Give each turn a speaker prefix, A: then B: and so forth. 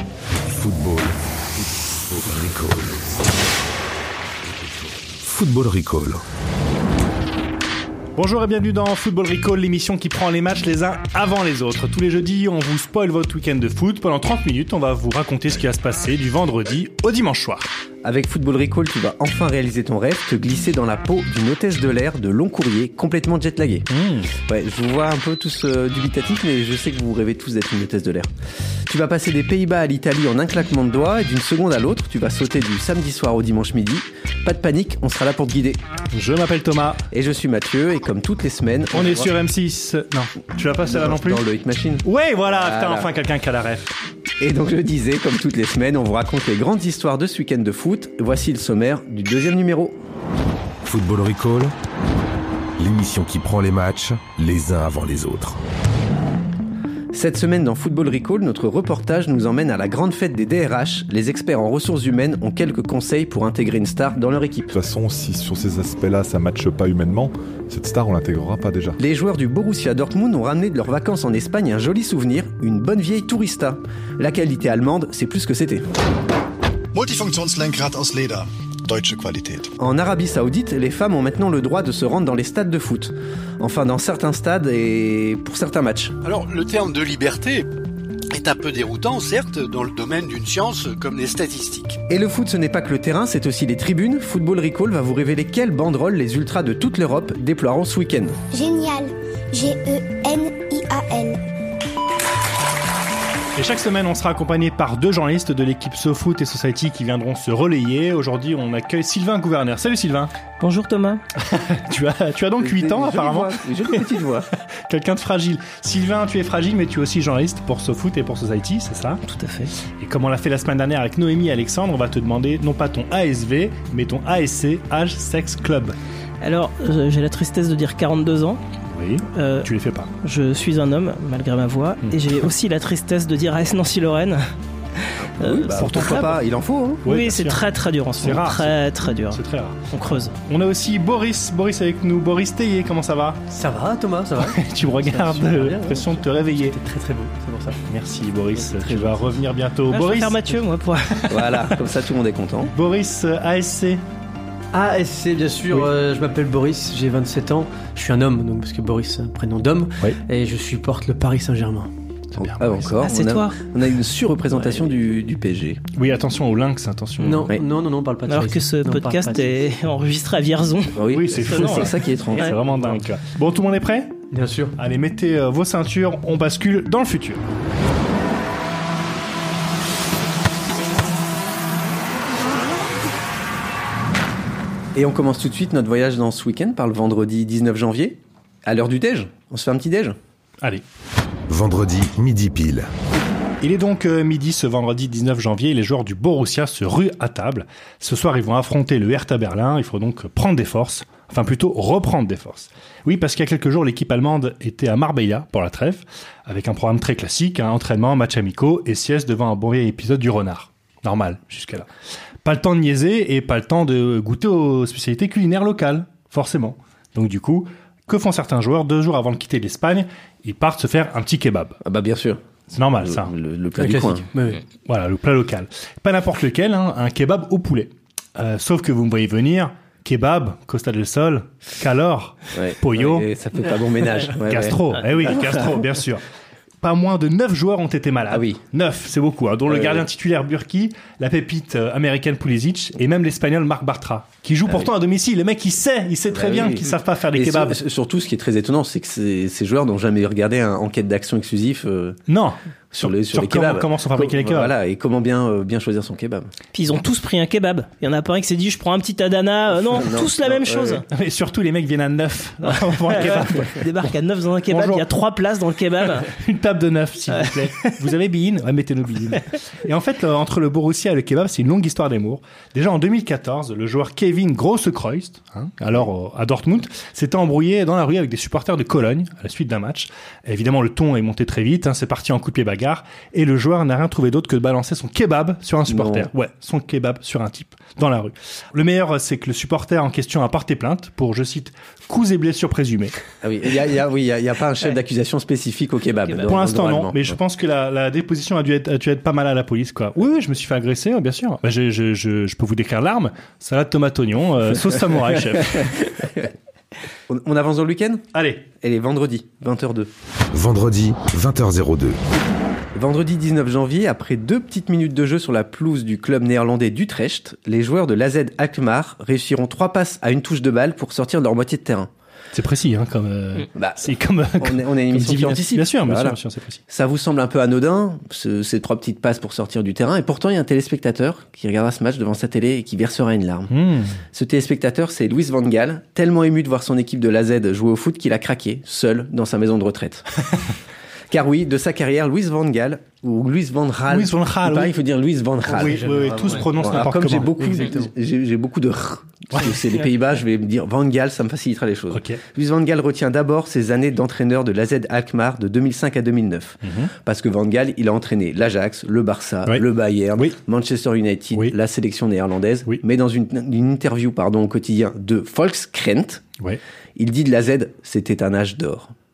A: Football. Recall. Football Recall.
B: Bonjour et bienvenue dans Football Recall, l'émission qui prend les matchs les uns avant les autres. Tous les jeudis, on vous spoil votre week-end de foot. Pendant 30 minutes, on va vous raconter ce qui va se passer du vendredi au dimanche soir.
C: Avec Football Recall, tu vas enfin réaliser ton rêve, te glisser dans la peau d'une hôtesse de l'air de long courrier complètement jetlaguée.
B: Hmm.
C: Ouais, je vous vois un peu tous euh, dubitatifs, mais je sais que vous rêvez tous d'être une hôtesse de l'air. Tu vas passer des Pays-Bas à l'Italie en un claquement de doigts et d'une seconde à l'autre, tu vas sauter du samedi soir au dimanche midi. Pas de panique, on sera là pour te guider.
B: Je m'appelle Thomas,
C: Et je suis Mathieu, et comme toutes les semaines,
B: on est
C: se
B: sur M6. Non, tu l'as pas
C: voit
B: celle-là non plus
C: dans le Hit Machine.
B: Ouais, voilà, putain,
C: Voilà.
B: enfin quelqu'un qui a la ref.
C: Et donc je disais, comme toutes les semaines, on vous raconte les grandes histoires de ce week-end de foot. Voici le sommaire du deuxième numéro.
A: Football Recall. L'émission qui prend les matchs les uns avant les autres.
C: Cette semaine dans Football Recall, notre reportage nous emmène à la grande fête des DRH. Les experts en ressources humaines ont quelques conseils pour intégrer une star dans leur équipe.
D: De toute façon, si sur ces aspects-là, ça matche pas humainement, cette star, on l'intégrera pas déjà.
C: Les joueurs du Borussia Dortmund ont ramené de leurs vacances en Espagne un joli souvenir, une bonne vieille tourista. La qualité allemande, c'est plus ce que c'était.
E: Multifunktionslenkrad aus Leder. Deutsche Qualität.
C: En Arabie Saoudite, les femmes ont maintenant le droit de se rendre dans les stades de foot. Enfin, dans certains stades et pour certains matchs.
F: Alors, le terme de liberté est un peu déroutant, certes, dans le domaine d'une science comme les statistiques.
C: Et le foot, ce n'est pas que le terrain, c'est aussi les tribunes. Football Recall va vous révéler quelles banderoles les ultras de toute l'Europe déploieront ce week-end.
G: Génial. G-E-N-I-A-L.
B: Et chaque semaine, on sera accompagné par deux journalistes de l'équipe SoFoot et Society qui viendront se relayer. Aujourd'hui, on accueille Sylvain Gouverneur. Salut Sylvain.
H: Bonjour Thomas.
B: Tu as, tu as donc 8 ans
C: Jolie
B: apparemment.
C: voix, Jolie petite voix.
B: Quelqu'un de fragile. Sylvain, tu es fragile, mais tu es aussi journaliste pour SoFoot et pour Society, c'est ça
H: Tout à fait.
B: Et comme on l'a fait la semaine dernière avec Noémie et Alexandre, on va te demander non pas ton ASV, mais ton ASC, âge, sexe, club.
H: Alors, euh, j'ai la tristesse de dire 42 ans.
B: Oui.
H: Euh,
B: Tu les fais pas.
H: je suis un homme, malgré ma voix.
B: Mm.
H: Et j'ai aussi la tristesse de dire AS Nancy-Lorraine. Euh,
C: Bah,
H: c'est
C: pourtant,
H: très-
C: pas, il en faut. hein.
B: Ouais,
H: Oui,
B: bien
H: c'est
B: sûr.
H: très très dur en ce
B: C'est
H: moment.
B: rare,
H: Très très dur.
B: C'est très rare.
H: On creuse. Ah,
B: On a aussi Boris, Boris avec nous, Boris Théier, comment ça va
I: Ça va Thomas, ça va
B: Tu me regardes,
I: super
B: euh,
I: bien, ouais.
B: l'impression de te réveiller.
I: C'était très très beau, c'est pour ça.
B: Merci Boris, tu vas revenir bientôt.
H: Ah, je vais
B: Boris,
H: faire Mathieu, moi, pour.
C: Voilà, comme ça tout le monde est content.
B: Boris euh, ASC,
I: ASC bien sûr,
B: Oui.
I: euh, je m'appelle Boris, j'ai 27 ans, je suis un homme, donc parce que Boris c'est un prénom d'homme,
B: Oui.
I: et je supporte le Paris Saint-Germain.
C: Ah, encore,
H: Ah, c'est
C: on, a,
H: toi.
C: on a une surreprésentation du, du PSG.
B: Oui, attention au lynx, attention.
I: Non,
C: Oui.
I: non, non, non, on parle pas de ça.
H: Alors que
I: ici.
H: ce
I: Non, on parle pas
H: podcast
I: de ça.
H: est enregistré à Vierzon.
B: Oui, c'est
C: ça,
B: fou,
C: Ah C'est
B: ouais.
C: ça qui est étrange.
B: C'est vraiment dingue. Bon, tout le monde est prêt
I: Bien sûr.
B: Allez, mettez euh, vos ceintures, on bascule dans le futur.
C: Et on commence tout de suite notre voyage dans ce week-end par le vendredi 19 janvier. À l'heure du déj, on se fait un petit déj.
B: Allez.
A: Vendredi, midi pile.
B: Il est donc euh, midi ce vendredi 19 janvier et les joueurs du Borussia se ruent à table. Ce soir, ils vont affronter le Hertha Berlin. Il faut donc prendre des forces. Enfin, plutôt reprendre des forces. Oui, parce qu'il y a quelques jours, l'équipe allemande était à Marbella pour la trêve, avec un programme très classique, un entraînement, match amicaux et sieste devant un bon vieil épisode du renard. Normal, jusqu'à là. Pas le temps de niaiser et pas le temps de goûter aux spécialités culinaires locales, forcément. Donc du coup, que font certains joueurs deux jours avant de quitter l'Espagne Ils partent se faire un petit kebab.
C: Ah bah bien sûr,
B: C'est normal, Ah, ça. hein.
C: le, le- le plat
I: Un
C: Ah, du coin. Mm.
I: classique. Ouais, ouais.
B: Voilà, le plat local. Pas n'importe lequel, hein, un kebab au poulet. Euh, sauf que vous me voyez venir, kebab, Costa del Sol, Calor,
C: Ouais.
B: Pollo,
C: Ouais, ça fait pas bon ménage. Ouais, ouais.
B: Castro. Eh oui, Castro, bien sûr. Pas moins de 9 joueurs ont été malades.
C: Ah oui.
B: 9, c'est beaucoup, hein, dont le
C: Ouais,
B: gardien
C: ouais.
B: titulaire Burki, la pépite euh, américaine Pulisic et même l'espagnol Marc Bartra, qui joue pourtant à domicile. Le mec, il sait, il sait très
C: Ah Bah
B: bien
C: oui.
B: qu'ils savent pas faire des
C: Et
B: kebabs.
C: sur- surtout, ce qui est très étonnant, c'est que ces, ces joueurs n'ont jamais regardé un enquête d'action exclusif euh,
B: Non.
C: sur, les, sur les
B: comment-
C: kebabs.
B: comment sont fabriqués les
C: Com-
B: kebabs.
C: Voilà, et comment bien, euh, bien choisir son kebab.
H: Puis ils ont tous pris un kebab. Il y en a pas un qui s'est dit je prends un petit Adana. Euh, non,
C: Non,
H: tous la
C: non,
H: même
C: ouais,
H: chose.
C: ouais.
B: Et surtout, les mecs viennent à 9 pour un kebab.
H: Débarque à 9 dans un kebab.
B: Bonjour.
H: Il y a 3 places dans le kebab.
B: Une table de neuf, s'il vous plaît. vous avez Bean ouais, Mettez-nous Bean. Et en fait, euh, entre le Borussia et le kebab, c'est une longue histoire d'amour. Déjà en 2014, le joueur Kevin Grossekreutz, hein, alors euh, à Dortmund, s'était embrouillé dans la rue avec des supporters de Cologne à la suite d'un match. Et évidemment, le ton est monté très vite. hein, c'est parti en coup de pied bagarre. placard et le joueur n'a rien trouvé d'autre que de balancer son kebab sur un supporter. Ouais, son kebab sur un type dans la rue. Le meilleur, c'est que le supporter en question a porté plainte pour, je cite, coups et blessures présumés.
C: Ah oui, il n'y a, il y a- oui, il y a- il y a pas un chef d'accusation spécifique au kebab.
H: Pour
C: dans-
B: Pour l'instant, non,
C: Eh ben, normalement.
B: mais je pense que la, la déposition a dû, être, a dû être pas mal à la police, quoi. Oui, oui, je me suis fait agresser, euh, bien sûr. Bah, je, je- je- je peux vous décrire l'arme salade tomate oignon, euh, sauce samouraï, chef.
C: On, on avance dans le week-end
B: Allez,
C: Elle est vendredi, 20h02.
A: Vendredi, 20h02.
C: Vendredi 19 janvier, après deux petites minutes de jeu sur la pelouse du club néerlandais d'Utrecht, les joueurs de l'AZ Alkmaar réussiront trois passes à une touche de balle pour sortir de leur moitié de terrain.
B: c'est précis, hein, comme. euh,
C: Bah,
B: c'est comme. euh,
C: on est, on est une
B: comme
C: émission qui
B: divination.
C: anticipe.
B: Bien sûr, bien sûr,
C: Voilà.
B: bien sûr, c'est précis.
C: Ça vous semble un peu anodin, ce- ces trois petites passes pour sortir du terrain, et pourtant il y a un téléspectateur qui regardera ce match devant sa télé et qui versera une larme.
B: Hmm.
C: Ce téléspectateur, c'est Louis Van Gaal, tellement ému de voir son équipe de la Z jouer au foot qu'il a craqué, seul, dans sa maison de retraite. Car oui, de sa carrière, Louis Van Gaal, ou Louis Van Gaal,
B: Louis van Gaal,
C: ou pareil,
B: oui.
C: il faut dire Louis Van Gaal.
B: Oui, oui, oui, tous prononcent
C: Bon, alors,
B: n'importe
C: comme j'ai
B: comment.
C: beaucoup, j'ai j'ai beaucoup de r, parce que c'est les Pays-Bas, je vais me dire Van Gaal, ça me facilitera les choses.
B: Ok.
C: Louis Van Gaal retient d'abord ses années d'entraîneur de l'AZ Alkmaar de 2005 à 2009. Parce que Van Gaal, il a entraîné l'Ajax, le Barça,
B: Mhm. Oui.
C: le Bayern,
B: Oui.
C: Manchester United,
B: Oui.
C: la sélection néerlandaise.
B: Oui.
C: Mais dans une, une interview pardon, au quotidien de Volkskrant,
B: Ouais.
C: il dit de l'AZ, c'était un âge d'or.